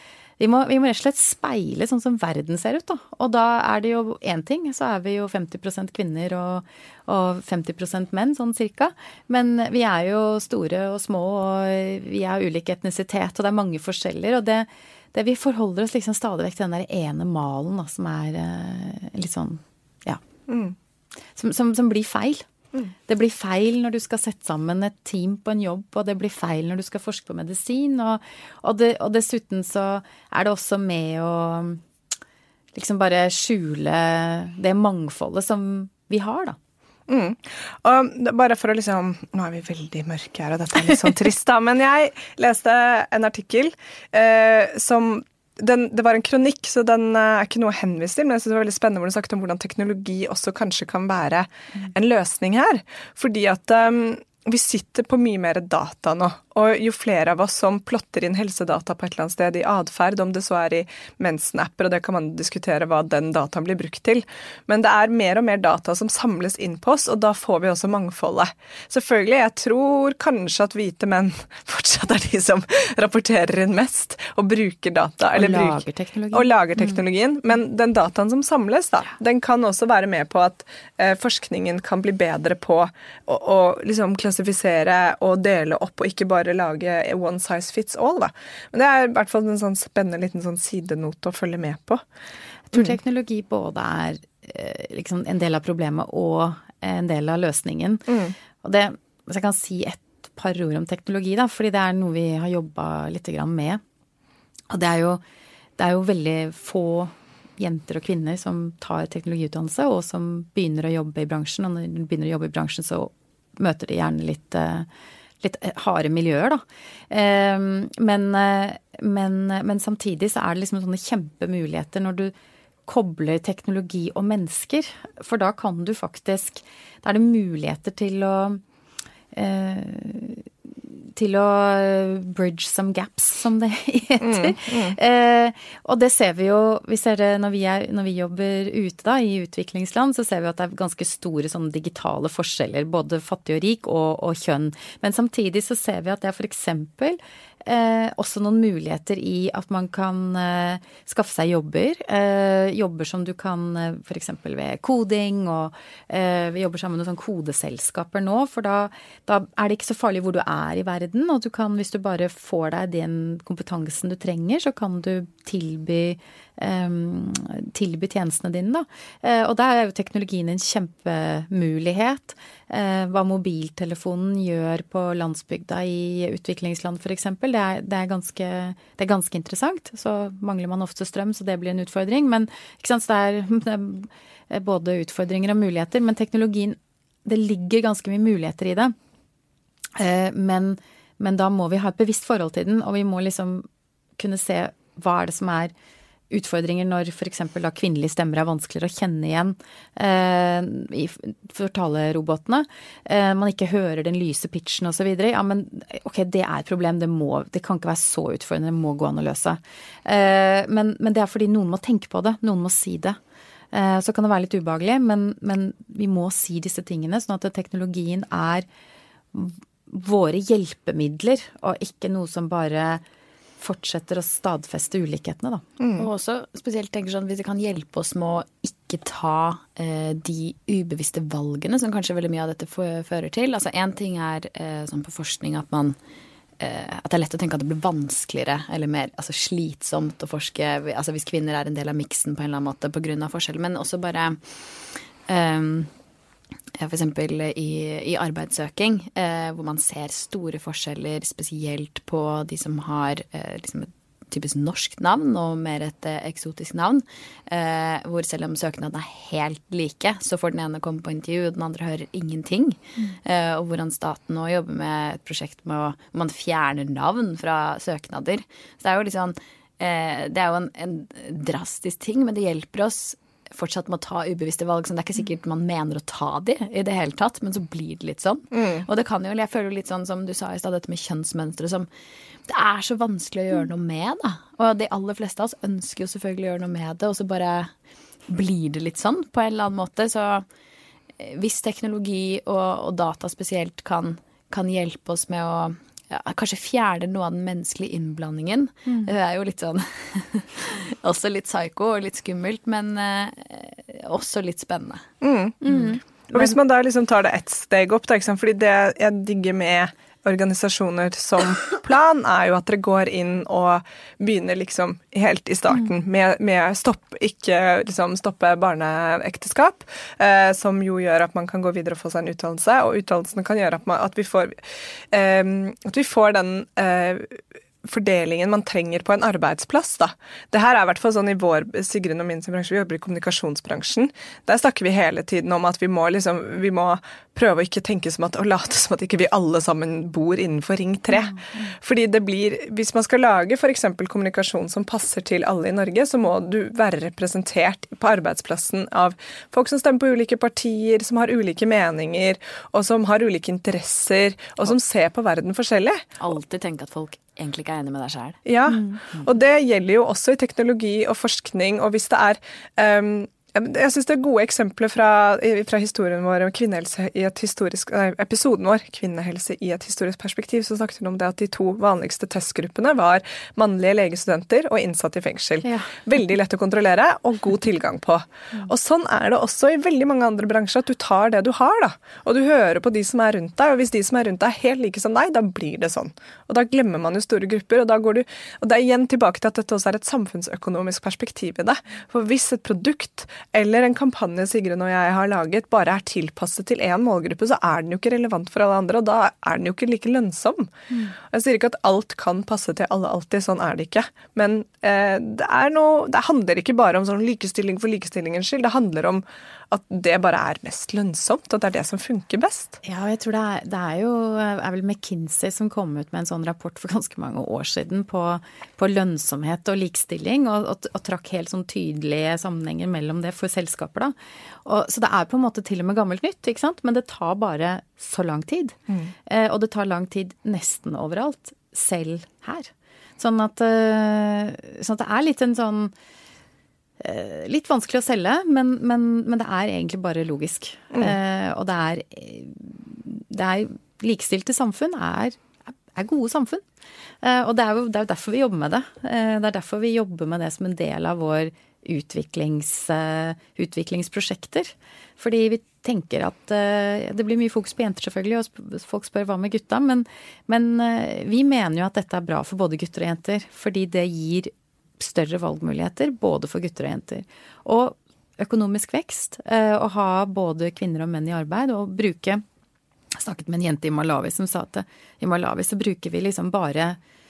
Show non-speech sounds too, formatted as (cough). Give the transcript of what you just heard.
vi må, vi må, rett og slett speile sånn som verden ser ut, da. Og da er det jo én ting, så er vi jo 50 kvinner og, og 50% menn, sånn cirka. Men vi er jo store og små, og vi er ulik etnisitet, og det er mange forskjeller. Og det, det vi forholder oss liksom stadig vekk til den der ene malen, da, som er eh, litt sånn. Mm som, som, som blir feil. Mm. Det blir feil når du skal sette sammen et team på en jobb, og det blir feil når du skal forske på medisin. Og, og, det, og dessuten så er det også med å liksom bare skjule det mangfoldet som vi har, da. Mm. Og bare for å liksom Nå er vi veldig mørke her, og dette er litt sånn trist, da. Men jeg leste en artikkel eh, som den, det var en kronikk, så den eh, er ikke noe å henvise til, men jeg synes det var veldig spennende hvor du snakket om hvordan teknologi også kanskje kan være en løsning her. Fordi at um, vi sitter på mye mer data nå. Og jo flere av oss som plotter inn helsedata på et eller annet sted i atferd, om det så er i mensen-apper, og det kan man diskutere hva den dataen blir brukt til, men det er mer og mer data som samles inn på oss, og da får vi også mangfoldet. Selvfølgelig, jeg tror kanskje at hvite menn (laughs) fortsatt er de som rapporterer inn mest og bruker data. og lager teknologien. Og lager teknologien. Mm. Men den dataen som samles, da, den kan også være med på at eh, forskningen kan bli bedre på å, å liksom klassifisere og dele opp, og ikke bare bare lage one size fits all, da. Men det er i hvert fall en sånn spennende liten sånn sidenote å følge med på. Jeg tror mm. teknologi både er eh, liksom en del av problemet og en del av løsningen. Mm. Og det, hvis jeg kan si et par ord om teknologi, da, fordi det er noe vi har jobba litt med. Og det er jo, det er jo veldig få jenter og kvinner som tar teknologiutdannelse, og som begynner å jobbe i bransjen. Og når de begynner å jobbe i bransjen, så møter de gjerne litt uh, litt eh, harde miljøer, da. Ehm, men, eh, men, men, samtidig så er det liksom sånne kjempemuligheter når du kobler teknologi og mennesker. For da kan du faktisk Da er det muligheter til å eh, til å bridge some gaps, som det (laughs) heter. Mm, mm. Eh, og det ser vi jo vi ser det når vi, er, når vi, jobber ute da, i utviklingsland, så ser vi at det er ganske store sånn digitale forskjeller. Både fattig og rik og, og kjønn. Men samtidig så ser vi at det er f.eks eh, også noen muligheter i at man kan eh, skaffe seg jobber. Eh, jobber som du kan eh, f.eks. ved koding, og eh, vi jobber sammen med noen sånn kodeselskaper nå. For da, da, er det ikke så farlig hvor du er i verden, og du kan, hvis du bare får deg den kompetansen du trenger, så kan du tilby tilby tjenestene dine, da. Uh, og der er jo teknologien en kjempemulighet. Uh, hva mobiltelefonen gjør på landsbygda i utviklingsland f.eks. Det, det, er ganske, det er ganske interessant. Så mangler man ofte strøm, så det blir en utfordring. Men sant, det er, (laughs) det er både utfordringer og muligheter. Men teknologien Det ligger ganske mye muligheter i det. Uh, men, men da må vi ha et bevisst forhold til den, og vi må liksom kunne se hva er det som er utfordringer når f.eks. kvinnelige stemmer er vanskeligere å kjenne igjen eh, i fortalerobotene. Eh, man ikke hører den lyse pitchen osv. Ja, men ok, det er et problem. Det, må, det kan ikke være så utfordrende. Det må gå an å løse. Eh, men, men, det er fordi noen må tenke på det. Noen må si det. Eh, så kan det være litt ubehagelig, men, men vi må si disse tingene, sånn at teknologien er våre hjelpemidler, og ikke noe som bare fortsetter å stadfeste ulikhetene, da. Mm. Og også spesielt tenker sånn hvis det kan hjelpe oss med å ikke ta eh, de ubevisste valgene som kanskje veldig mye av dette fører til. Altså Én ting er eh, sånn på forskning at man eh, at det er lett å tenke at det blir vanskeligere eller mer altså slitsomt å forske altså hvis kvinner er en del av miksen på en eller annen måte pga. forskjell, men også bare um, eksempel i, i arbeidssøking, eh, hvor man ser store forskjeller spesielt på de som har eh, liksom et typisk norsk navn og mer et eh, eksotisk navn. Eh, hvor selv om søknadene er helt like, så får den ene komme på intervju, og den andre hører ingenting. Mm. Eh, og hvordan staten nå jobber med et prosjekt med å man fjerner navn fra søknader. Så det er jo sånn eh, Det er jo en, en drastisk ting, men det hjelper oss fortsatt må ta ubevisste valg. Så det er ikke sikkert man mener å ta de i det hele tatt, men så blir det litt sånn. Mm. Og det kan jo, jeg føler litt sånn som du sa i stad, dette med kjønnsmønstre som det er så vanskelig å gjøre noe med, da. Og de aller fleste av oss ønsker jo selvfølgelig å gjøre noe med det, og så bare blir det litt sånn på en eller annen måte. Så eh, hvis teknologi og, og data spesielt kan, kan, hjelpe oss med å ja, kanskje fjerner noe av den menneskelige innblandingen. Mm. Det er jo litt sånn (laughs) Også litt psycho og litt skummelt, men eh, også litt spennende. Mm. Mm. Og hvis man da liksom tar det ett steg opp, da, fordi det jeg digger med organisasjoner som plan, er jo at dere går inn og begynner liksom helt i starten mm. med, med stopp, ikke liksom stoppe barneekteskap, eh, som jo gjør at man kan gå videre og få seg en utdannelse, og utdannelsen kan gjøre at, man, at, vi, får, eh, at vi får den eh, fordelingen man trenger på en arbeidsplass. da. Det her er i hvert fall sånn i vår Sigrun og min bransje, vi jobber i kommunikasjonsbransjen. Der snakker vi hele tiden om at vi må, liksom, vi må prøve å ikke tenke som at, og late som at ikke vi alle sammen bor innenfor Ring 3. Fordi det blir, Hvis man skal lage f.eks. kommunikasjon som passer til alle i Norge, så må du være representert på arbeidsplassen av folk som stemmer på ulike partier, som har ulike meninger, og som har ulike interesser, og som ser på verden forskjellig. Alltid tenke at folk egentlig ikke er enig med deg sjæl. Ja, og det gjelder jo også i teknologi og forskning, og hvis det er um, jeg syns det er gode eksempler fra, fra, historien vår om kvinnehelse i et historisk nei, episoden vår, kvinnehelse i et historisk perspektiv, så snakket hun om det at de to vanligste testgruppene var mannlige legestudenter og innsatte i fengsel. Ja. Veldig lett å kontrollere og god (laughs) tilgang på. Og sånn er det også i veldig mange andre bransjer, at du tar det du har, da. Og du hører på de som er rundt deg, og hvis de som er rundt deg er helt like som deg, da blir det sånn. Og da glemmer man jo store grupper, og da går du Og det er igjen tilbake til at dette også er et samfunnsøkonomisk perspektiv i det. For hvis et produkt eller en kampanje Sigrun og jeg har laget, bare er tilpasset til én målgruppe, så er den jo ikke relevant for alle andre, og da er den jo ikke like lønnsom. Mm. Jeg sier ikke at alt kan passe til alle alltid, sånn er det ikke. Men eh, det, noe, det handler ikke bare om sånn likestilling for likestillingens skyld, det handler om at det bare er mest lønnsomt, at det er det som funker best. Ja, jeg tror det er, det er jo er vel McKinsey som kom ut med en sånn rapport for ganske mange år siden på, på lønnsomhet og likestilling, og, og, og, trakk helt sånn tydelige sammenhenger mellom det for selskaper, da. Og, så det er på en måte til og med gammelt nytt, ikke sant, men det tar bare så lang tid. Mm. Eh, og det tar lang tid nesten overalt, selv her. Sånn at, sånn at det er litt en sånn litt vanskelig å selge, men, men, men, det er egentlig bare logisk. Mm. Eh, og det er, det er Likestilte samfunn er, er gode samfunn. Eh, og det er, jo, det er, jo, derfor vi jobber med det. Eh, det er derfor vi jobber med det som en del av vår utviklings, eh, utviklingsprosjekter. Fordi vi tenker at eh, Det blir mye fokus på jenter, selvfølgelig, og folk spør hva med gutta. Men, men vi mener jo at dette er bra for både gutter og jenter. Fordi det gir større valgmuligheter både for gutter og jenter. Og økonomisk vekst. Eh, å ha både kvinner og menn i arbeid og bruke Jeg snakket med en jente i Malawi som sa at i Malawi så bruker vi liksom bare